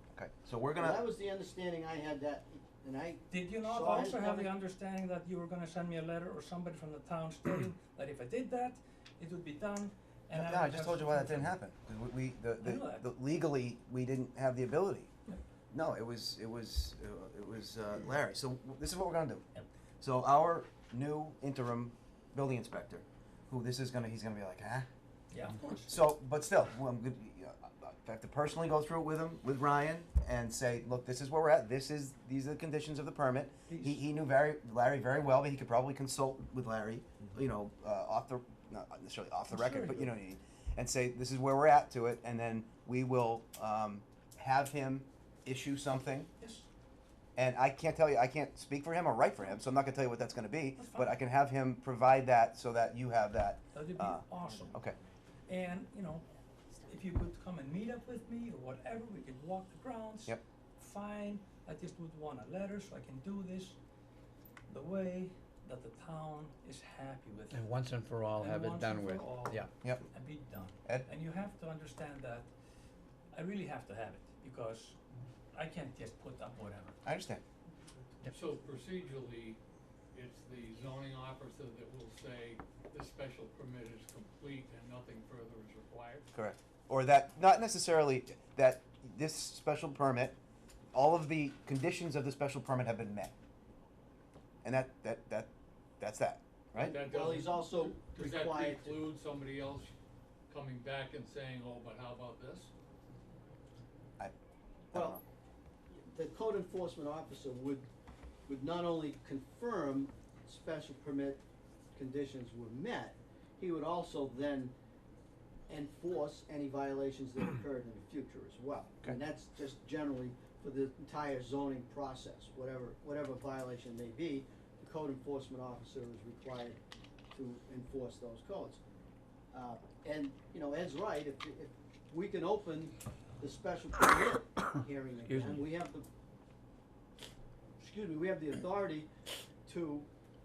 Okay, so we're That gonna, was the understanding I had that, and I, Did you not So I also have the started- understanding that you were gonna send me a letter or somebody from the town stating that if I did that, it would be done and I no, I would just have told you why that something didn't from- happen. 'Cause We, we- the, I know the, that. the- legally, we didn't have the ability. Yeah. No, it was, it was, uh, it was uh, Larry, so w- this is what we're gonna do. Yep. So our new interim building inspector, who this is gonna, he's gonna be like, huh? Yeah, of course. So, but still, well, I'm good, uh, I have to personally go through it with him, with Ryan, and say, look, this is where we're at, this is, these are the conditions of the permit. He, he knew very, Larry very well, but he could probably consult with Larry, you know, uh, off the, not necessarily off the Mm-hmm. I'm sure record, he but would. you know what I mean? And say, this is where we're at to it, and then we will, um, have him issue something. Yes, And I can't tell you, I can't speak for him or write for him, so I'm not gonna tell you what that's gonna be, That's but fine. I can have him provide that so that you have that, that would be Uh, awesome. okay. And, you know, if you could come and meet up with me or whatever, we can walk the grounds. Yep. Fine, I just would want a letter so I can do this the way that the town is happy with it And once and for all, And have it once done and for with, all. yeah. Yep. and be done. Ed? And you have to understand that I really have to have it because I can't just put up whatever. I understand. Yep. So procedurally, it's the zoning officer that will say the special permit is complete and nothing further is required? Correct. Or that, not necessarily that this special permit, all of the conditions of the special permit have been met. And that, that, that, that's that, right? That well, he's doesn't- also Does that required to. preclude somebody else coming back and saying, oh, but how about this? I, I don't know. Well, the code enforcement officer would, would not only confirm special permit conditions were met, he would also then enforce any violations that occurred in the future as well. Okay. And that's just generally for the entire zoning process, whatever, whatever violation may be, the code enforcement officer is required to enforce those codes. Uh, and, you know, Ed's right, if, if we can open the special permit hearing Excuse again, me. we have the, excuse me, we have the authority to